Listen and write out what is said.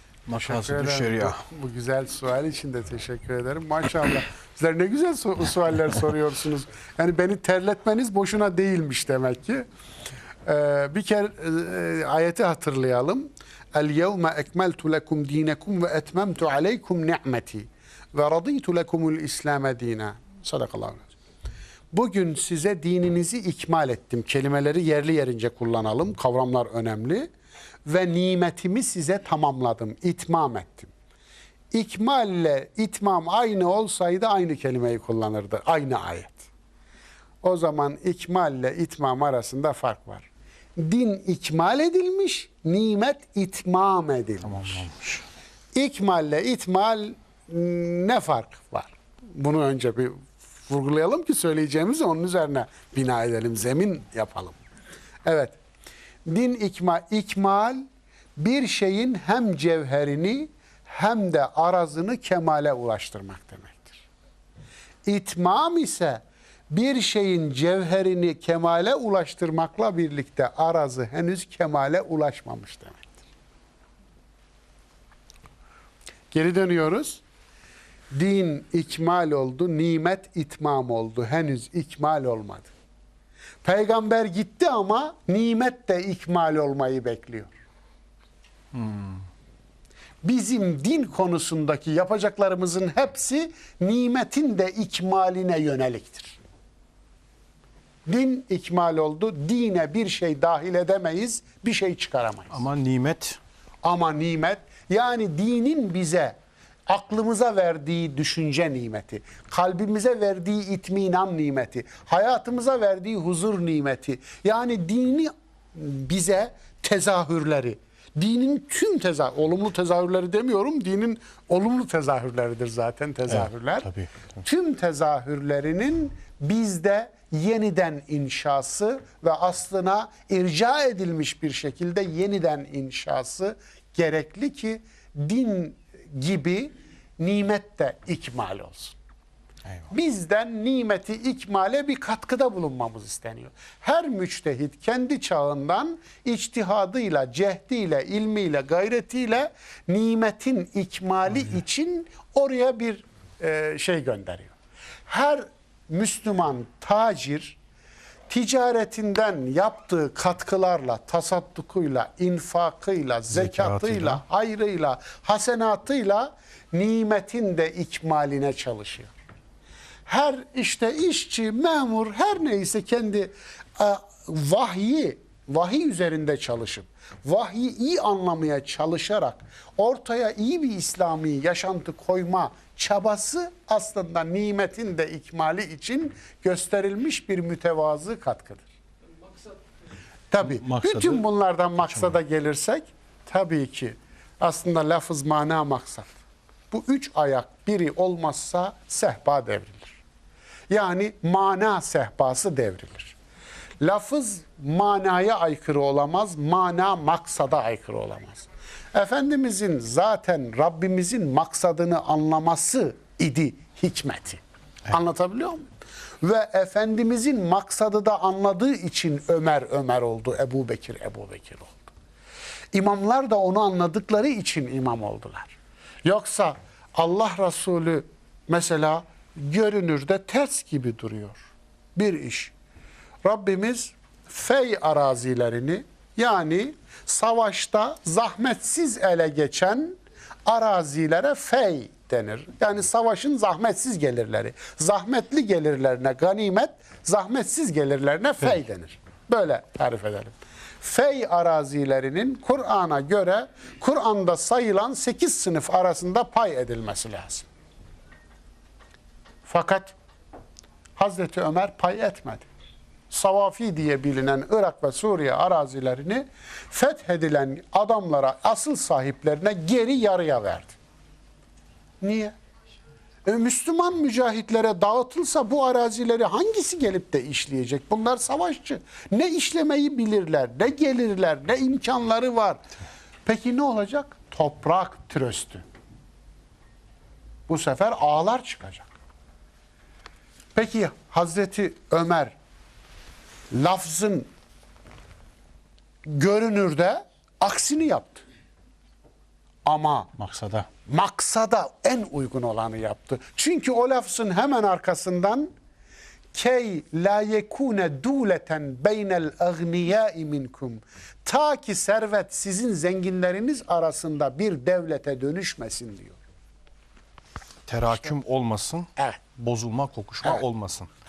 Teşekkür ederim. dışarıya. Bu, bu güzel sual için de teşekkür ederim. Maşallah. Sizler ne güzel su- sualler soruyorsunuz. Yani beni terletmeniz boşuna değilmiş demek ki. Ee, bir kere e, ayeti hatırlayalım. El yevme ekmeltu lekum dinekum ve etmemtu aleykum ni'meti ve raditu lekumul İslam'e dine. Sadakallahu. Bugün size dininizi ikmal ettim. Kelimeleri yerli yerince kullanalım. Kavramlar önemli. Ve nimetimi size tamamladım, itmam ettim. İkmalle itmam aynı olsaydı aynı kelimeyi kullanırdı. Aynı ayet. O zaman ikmalle itmam arasında fark var. Din ikmal edilmiş, nimet itmam edilmiş. Tamamlanmış. İkmalle itmal ne fark var? Bunu önce bir vurgulayalım ki söyleyeceğimizi onun üzerine bina edelim, zemin yapalım. Evet. Din ikmal, ikmal bir şeyin hem cevherini hem de arazını kemale ulaştırmak demektir. İtmam ise bir şeyin cevherini kemale ulaştırmakla birlikte arazı henüz kemale ulaşmamış demektir. Geri dönüyoruz. Din ikmal oldu, nimet itmam oldu. Henüz ikmal olmadı. Peygamber gitti ama nimet de ikmal olmayı bekliyor. Bizim din konusundaki yapacaklarımızın hepsi nimetin de ikmaline yöneliktir. Din ikmal oldu. Dine bir şey dahil edemeyiz, bir şey çıkaramayız. Ama nimet Ama nimet yani dinin bize aklımıza verdiği düşünce nimeti, kalbimize verdiği itminan nimeti, hayatımıza verdiği huzur nimeti. Yani dini bize tezahürleri, dinin tüm teza olumlu tezahürleri demiyorum, dinin olumlu tezahürleridir zaten tezahürler. Evet, tabii, tabii. Tüm tezahürlerinin bizde yeniden inşası ve aslına irca edilmiş bir şekilde yeniden inşası gerekli ki din gibi nimet de ikmal olsun. Bizden nimeti ikmale bir katkıda bulunmamız isteniyor. Her müçtehit kendi çağından içtihadıyla, cehdiyle, ilmiyle, gayretiyle nimetin ikmali için oraya bir e, şey gönderiyor. Her Müslüman tacir ticaretinden yaptığı katkılarla, tasaddukuyla, infakıyla, zekatıyla, Zekatıyla. hayrıyla, hasenatıyla nimetin de ikmaline çalışıyor. Her işte işçi, memur, her neyse kendi e, vahyi, vahiy üzerinde çalışıp, vahyi iyi anlamaya çalışarak ortaya iyi bir İslami yaşantı koyma çabası aslında nimetin de ikmali için gösterilmiş bir mütevazı katkıdır. Tabii. Maksadı- Bütün bunlardan maksada gelirsek tabii ki aslında lafız mana maksat. Bu üç ayak biri olmazsa sehpa devrilir. Yani mana sehpası devrilir. Lafız manaya aykırı olamaz, mana maksada aykırı olamaz. Efendimizin zaten Rabbimizin maksadını anlaması idi hikmeti. Anlatabiliyor muyum? Ve Efendimizin maksadı da anladığı için Ömer Ömer oldu, Ebu Bekir Ebu Bekir oldu. İmamlar da onu anladıkları için imam oldular. Yoksa Allah Resulü mesela görünürde ters gibi duruyor. Bir iş. Rabbimiz fey arazilerini yani savaşta zahmetsiz ele geçen arazilere fey denir. Yani savaşın zahmetsiz gelirleri. Zahmetli gelirlerine ganimet, zahmetsiz gelirlerine fey denir. Böyle tarif edelim. Fey arazilerinin Kur'an'a göre Kur'an'da sayılan 8 sınıf arasında pay edilmesi lazım. Fakat Hazreti Ömer pay etmedi. Savafi diye bilinen Irak ve Suriye arazilerini fethedilen adamlara, asıl sahiplerine geri yarıya verdi. Niye? E, Müslüman mücahitlere dağıtılsa bu arazileri hangisi gelip de işleyecek? Bunlar savaşçı. Ne işlemeyi bilirler, ne gelirler, ne imkanları var. Peki ne olacak? Toprak tröstü. Bu sefer ağlar çıkacak. Peki Hazreti Ömer lafzın görünürde aksini yaptı. Ama Maksada. maksada en uygun olanı yaptı. Çünkü o lafzın hemen arkasından key la yekune duleten beynel agniyai minkum ta ki servet sizin zenginleriniz arasında bir devlete dönüşmesin diyor. Teraküm olmasın. Evet. Bozulma, kokuşma Evet. olmasın.